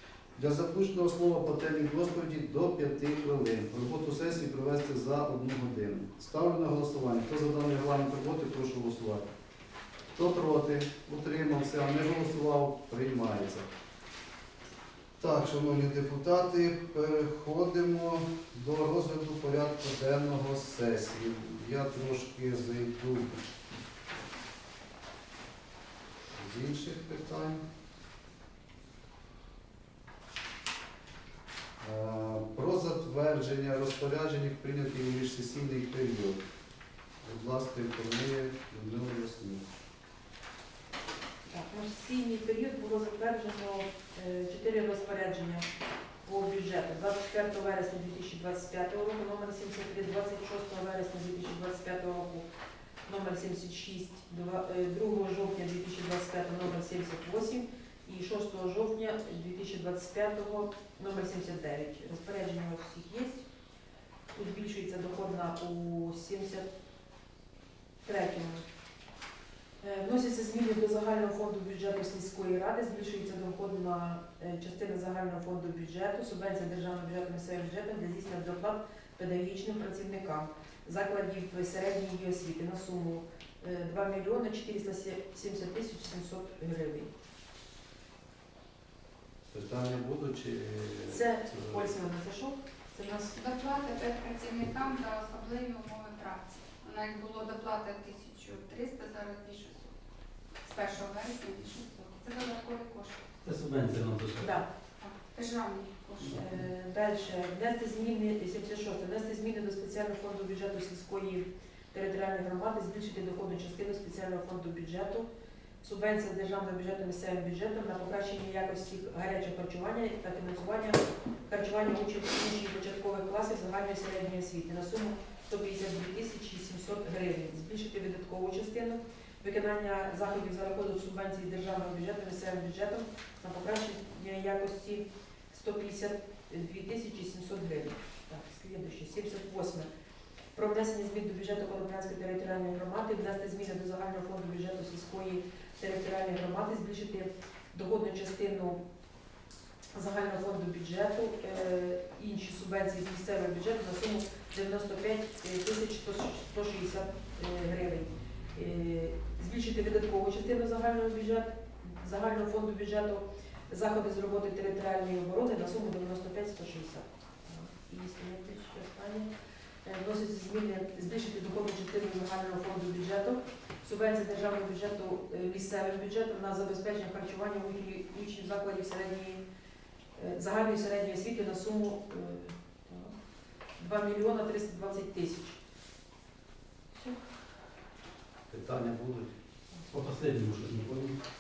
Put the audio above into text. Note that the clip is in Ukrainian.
Для заключного слова по темі доповіді до 5 хвилин. Роботу сесії провести за одну годину. Ставлю на голосування. Хто за даний регламент роботи, прошу голосувати. Хто проти, утримався, не голосував, приймається. Так, шановні депутати, переходимо до розгляду порядку денного сесії. Я трошки зайду з інших питань. Про затвердження розпоряджень, прийнятих у міжсесійний період. Будь ласка, інформує Людмила Ясмін. На сесійний період було затверджено е, чотири розпорядження по бюджету. 24 вересня 2025 року, номер 73, 26 вересня 2025 року, номер 76, два- е, 2 жовтня 2025 номер 78 і 6 жовтня 2025 номер 79. Розпорядження у всіх є. Тут збільшується доходна у 73-му Е, Вносяться зміни до загального фонду бюджету сільської ради, збільшується доходна е, частина загального фонду бюджету, субвенція державного бюджету місцевим бюджетом для здійснення доплат педагогічним працівникам закладів середньої освіти на суму е, 2 мільйони 470 тисяч 700 гривень. Питання будуть чи Це це що? Це нас Доплати працівникам за особливі умови праці. У Навіть було доплата 1300, зараз 2600. З 1 вересня 2600. Це додаткові кошти. Це субвенція нам дуже. Да. Державні кошти. Е, Далі. Внести зміни, 76. Внести зміни до спеціального фонду бюджету сільської територіальної громади, збільшити доходну частину спеціального фонду бюджету, субвенція з державного бюджету місцевим бюджетом на покращення якості гарячого харчування та фінансування харчування учнів учнів початкових класів загальної середньої освіти на суму 152 тисячі 700 гривень. Збільшити видаткову частину виконання заходів за рахунок субвенції державного бюджету місцевим бюджетом на покращення якості 152 тисячі 700 гривень. Так, слідуюче, 78. Про внесення змін до бюджету Коломбянської територіальної громади, внести зміни до загального фонду бюджету сільської територіальної громади, збільшити доходну частину загального фонду бюджету, е, інші субвенції з місцевого бюджету на суму 95 тисяч 160 е, гривень. Збільшити видаткову частину загального бюджету, загального фонду бюджету заходи з роботи територіальної оборони на суму 95 160. І останнє. Е, зміни збільшити доходну частину загального фонду бюджету, субвенції державного бюджету е, місцевим бюджетом на забезпечення харчування учнів- закладів середньої е, загальної середньої освіти на суму е, 2 мільйона 320 тисяч. Питання будуть? По останньому щось не понял.